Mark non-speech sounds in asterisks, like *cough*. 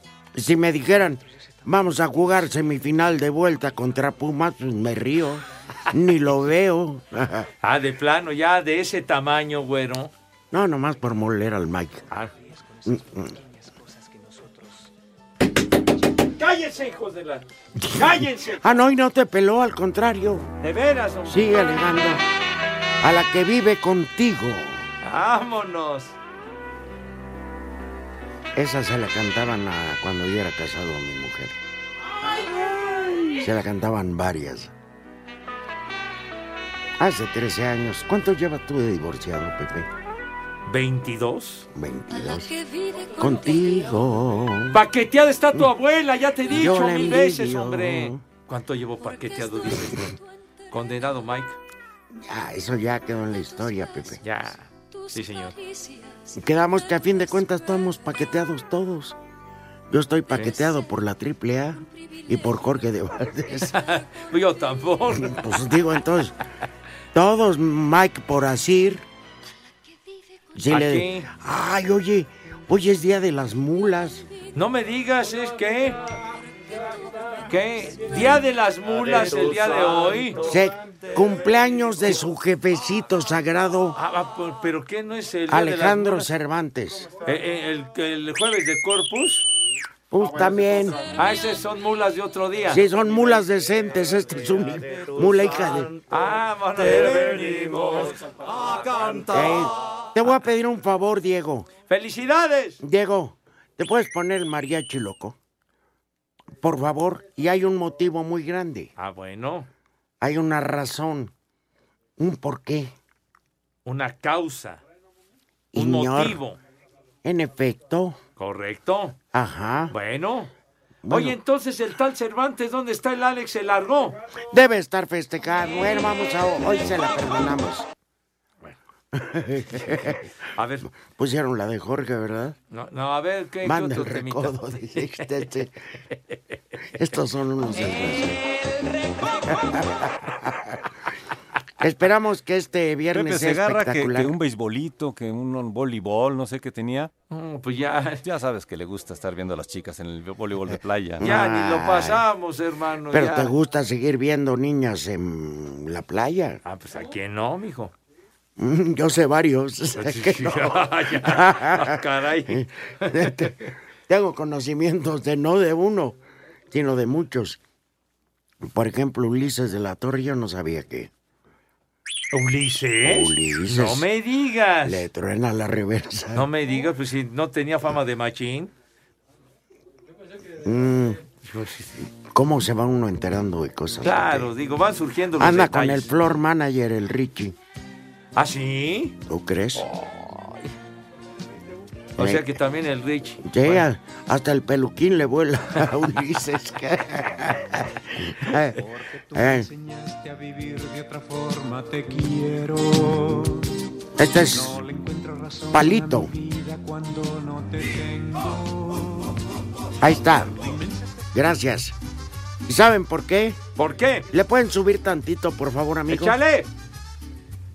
si me dijeran, vamos a jugar semifinal de vuelta contra Pumas, pues me río. Ni lo veo. *laughs* Ah, de plano, ya de ese tamaño, güero. No, nomás por moler al Mike. Mm, Ah. ¡Cállense, hijos de la... ¡Cállense! Ah, no, y no te peló, al contrario. ¡De veras, hombre! Sigue alegando a la que vive contigo. ¡Vámonos! Esa se la cantaban a cuando yo era casado a mi mujer. Se la cantaban varias. Hace 13 años. ¿Cuánto llevas tú de divorciado, Pepe? ¿22? 22. que vive Contigo. Paqueteada está tu abuela, ya te he dicho Yo la mil veces, envidio. hombre. ¿Cuánto llevo paqueteado? Dices, Condenado, Mike. Ah, eso ya quedó en la historia, Pepe. Ya. Sí, señor. Quedamos que a fin de cuentas estamos paqueteados todos. Yo estoy paqueteado por la triple A y por Jorge de Valdés. *laughs* Yo tampoco. Pues digo entonces, todos Mike por asir. Sí ¿A le- qué? Ay, oye, hoy es día de las mulas. No me digas, es que. ¿Qué? Día de las mulas, el día de hoy. Se, cumpleaños de su jefecito sagrado, Ah, ah, por- pero ¿qué no es el día Alejandro de las mulas? Cervantes. Eh, eh, el, el jueves de Corpus. Pues también, Ah, esas son mulas de otro día. si son mulas decentes, este es un mula hija de... Ah, bueno, venimos. Eh, te voy a pedir un favor, Diego. ¡Felicidades! Diego, ¿te puedes poner el mariachi loco? Por favor, y hay un motivo muy grande. Ah, bueno. Hay una razón, un porqué. Una causa. Un Señor. motivo. En efecto, Correcto. ajá. Bueno. Bueno. Oye, entonces el tal Cervantes, ¿dónde está el Alex? Se largó. Debe estar festejando. Bueno, vamos a. Hoy se la perdonamos. *laughs* A ver, Pusieron la de Jorge, ¿verdad? no, no, a ver, ¿qué, qué Manda el otro temita? *laughs* recodo, dice este, este. Estos son unos desgraciados. *laughs* Esperamos que este Pepe viernes sea se agarra que, espectacular. que un beisbolito, que un, un voleibol, no sé qué tenía. Mm, pues ya, *laughs* Ya sabes que le gusta estar viendo a las chicas en el voleibol de playa. ¿no? ya ni lo Ay. *laughs* pasamos, hermano. Pero ya. te gusta seguir viendo niñas en la playa. Ah, pues a quién no, mijo. Mm, Yo *laughs* sé varios. que no. Ah, *laughs* ya. Ah, *laughs* caray. Este, Tengo conocimientos de no de uno, sino de muchos. Por ejemplo, Ulises de la Torre, yo no sabía que Ulises. Ulises. No me digas. le truena la reversa. No me digas, pues si no tenía fama de machín. Mm, ¿Cómo se va uno enterando de cosas? Claro, digo, van surgiendo los Anda con el detalles. floor manager, el Richie. ¿Ah, sí? ¿Tú crees? O Eh, sea que también el Rich. Sí, a- hasta el peluquín le vuela a *laughs* *laughs* Ulises. Eh, eh, enseñaste a vivir de otra forma, te quiero. este es No le encuentro razón Palito. a mi vida cuando no te tengo. Ahí está. Gracias. ¿Y saben por qué? ¿Por qué? ¿Le pueden subir tantito, por favor, amigo? ¡Échale!